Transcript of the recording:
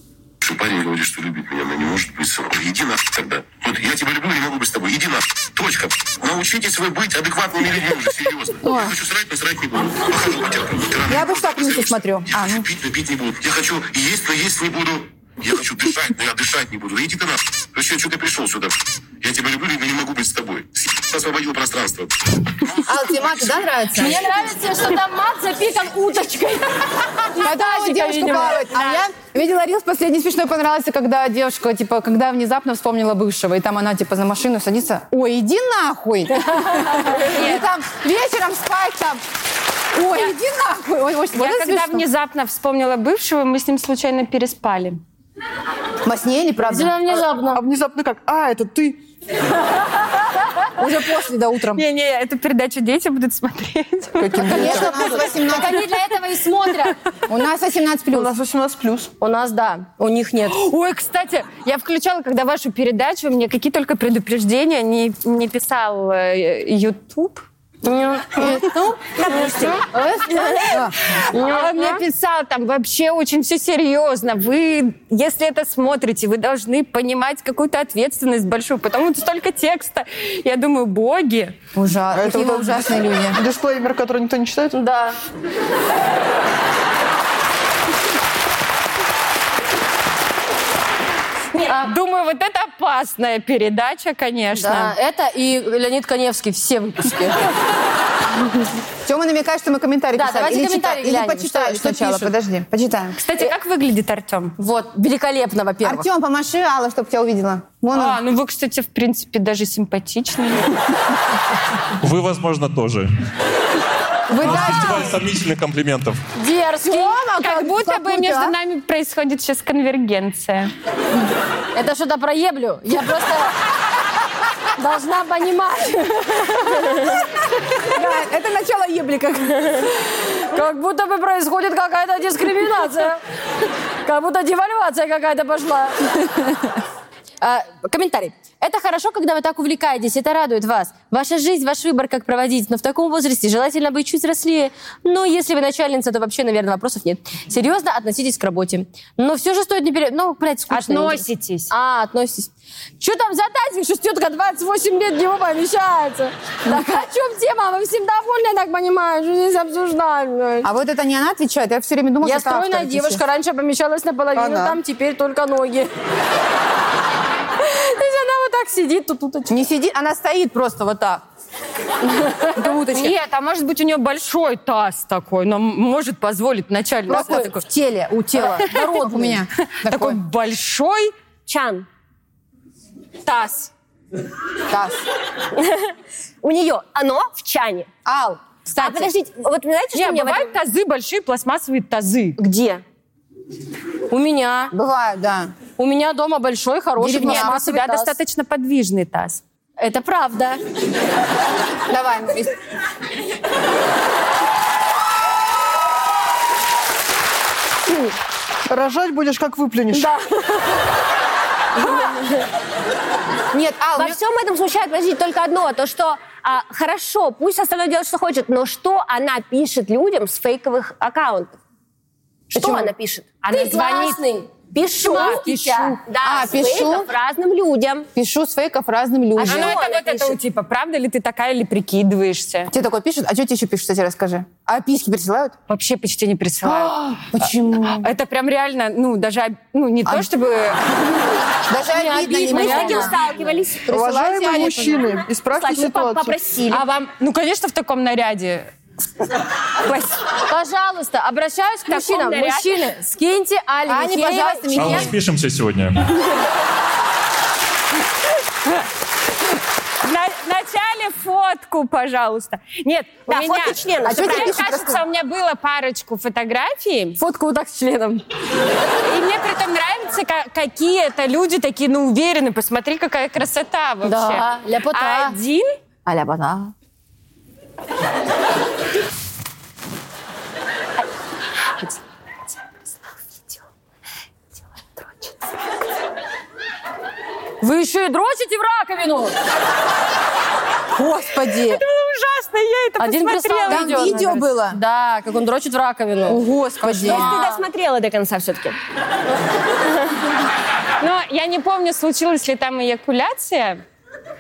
Парень говорит, что любит меня, но не может быть со мной. Иди нахуй тогда. Вот я тебя люблю, не могу быть с тобой. Иди нахуй. Точка. Научитесь вы быть адекватными людьми уже, серьезно. Я хочу срать, но срать не буду. Похожу по театрам, по тиранам. Я бы в штабницу смотрю. Я А, хочу пить, но пить не буду. Я хочу есть, но есть не буду. Я хочу дышать, но я дышать не буду. Да иди ты нахуй. Вообще, что ты пришел сюда? Я тебя люблю, но не могу быть с тобой. С***, Освободил пространство. Ал, тебе мат, да, нравится? Мне нравится, что там мат запитан уточкой. Когда тазика, девушка видимо. плавает. А я видела рилс, последний смешной понравился, когда девушка, типа, когда внезапно вспомнила бывшего, и там она, типа, за машину садится. Ой, иди нахуй! И там вечером спать там. Ой, иди нахуй! Ой, очень- вот Я это когда смешно. внезапно вспомнила бывшего, мы с ним случайно переспали. Во сне или правда? Тебя внезапно. А внезапно как? А, это ты. Уже после, да, утром. Не-не, эту передачу дети будут смотреть. Конечно, у нас Так 18. они для этого и смотрят. У нас 18 У плюс. нас 18 плюс. У нас, да, у них нет. Ой, кстати, я включала, когда вашу передачу, мне какие только предупреждения не, не писал э, Ну, YouTube. Он мне писал там вообще очень все серьезно. Вы, если это смотрите, вы должны понимать какую-то ответственность большую, потому что столько текста. Я думаю, боги. Ужасно. Какие вы А вот этот ужасные люди. Дисклеймер, который никто не читает. Да. А, Думаю, вот это опасная передача, конечно. Да, это и Леонид Коневский, все выпуски. Тема намекает, что мы комментарии Да, писали. давайте Или комментарии читали, глянем, Или почитали что- что сначала. пишут. Подожди, почитаем. Кстати, как выглядит Артем? Вот, великолепно, во-первых. Артем, помаши, Алла, чтобы тебя увидела. Вон он. А, ну вы, кстати, в принципе, даже симпатичный. Вы, возможно, тоже. Вы даже... Фестиваль сомнительных комплиментов. Дерзкий. А Как будто бы круто, между а? нами происходит сейчас конвергенция. Это что-то про еблю. Я просто должна понимать. Это начало еблика. Как будто бы происходит какая-то дискриминация. Как будто девальвация какая-то пошла. А, комментарий. Это хорошо, когда вы так увлекаетесь, это радует вас. Ваша жизнь, ваш выбор, как проводить, но в таком возрасте желательно быть чуть взрослее. Но если вы начальница, то вообще, наверное, вопросов нет. Серьезно относитесь к работе. Но все же стоит не пере... Ну, блядь, скучно. Относитесь. А, относитесь. Че там за тазик? Шестетка 28 лет не помещается. Так о чем тема? Вы всем довольны, я так понимаю, что здесь обсуждаем. блядь? А вот это не она отвечает. Я все время думала, Я что это стройная автор девушка, раньше помещалась наполовину, Она. там теперь только ноги. То есть она вот так сидит, тут пишет. уточка. Не сидит, она стоит просто вот так. Это уточка. Нет, а может быть у нее большой таз такой, но м- может позволить начальнику. Просто такой, в теле, у тела. Здоров у меня. такой Такой большой Чан. таз. таз. У нее оно в чане. Ал, А подождите, вот знаете, что Не, мне в бывают этом- тазы, большие пластмассовые тазы. Где? У меня, бывает, да. у меня дома большой, хороший Деревня. Нет, у пластмассовый тебя таз. достаточно подвижный таз. Это правда. Давай. Марис. Рожать будешь, как выплюнешь. Да. Нет, Ал, Во мне- всем этом смущает, подождите, только одно, то что а, хорошо, пусть остальное делает, что хочет, но что она пишет людям с фейковых аккаунтов? Что она пишет? Она Ты классный. Пишу. Да, пишу. Да, А, с пишу. фейков разным людям. пишу с фейков разным людям. что? А ну это она вот это у пишет? типа, правда ли ты такая или прикидываешься? Тебе такое пишут? А что тебе еще пишут, кстати, расскажи? А письки присылают? Вообще почти не присылают. Почему? А- Это прям реально, ну, даже, об- ну, не то чтобы... Даже обидно, обидно, Мы с таким невероятно. сталкивались. Уважаемые Присылайте, мужчины, исправьте Кстати, мы по- ситуацию. попросили. А вам, ну, конечно, в таком наряде. Пожалуйста, обращаюсь к таком мужчинам. наряде. Мужчины, скиньте Али Ане, Михеевой пожалуйста, А мы меня. спишемся сегодня. На, вначале фотку, пожалуйста. Нет, Да, у меня... фотки члена, А всё чё тебе правильно. пишут? Кажется, у меня было парочку фотографий, Фотку вот так с членом. и мне при этом нравится, ка- какие это люди такие, ну, уверены. Посмотри, какая красота вообще. Да, ляпота. А Один Аля бана. Вы еще и дрочите в раковину. Господи. ужасно, я это Один посмотрела. прислал Там видео было? Да, как он дрочит в О, раковину. Господи. То есть ты досмотрела до конца все-таки? Но я не помню, случилась ли там эякуляция,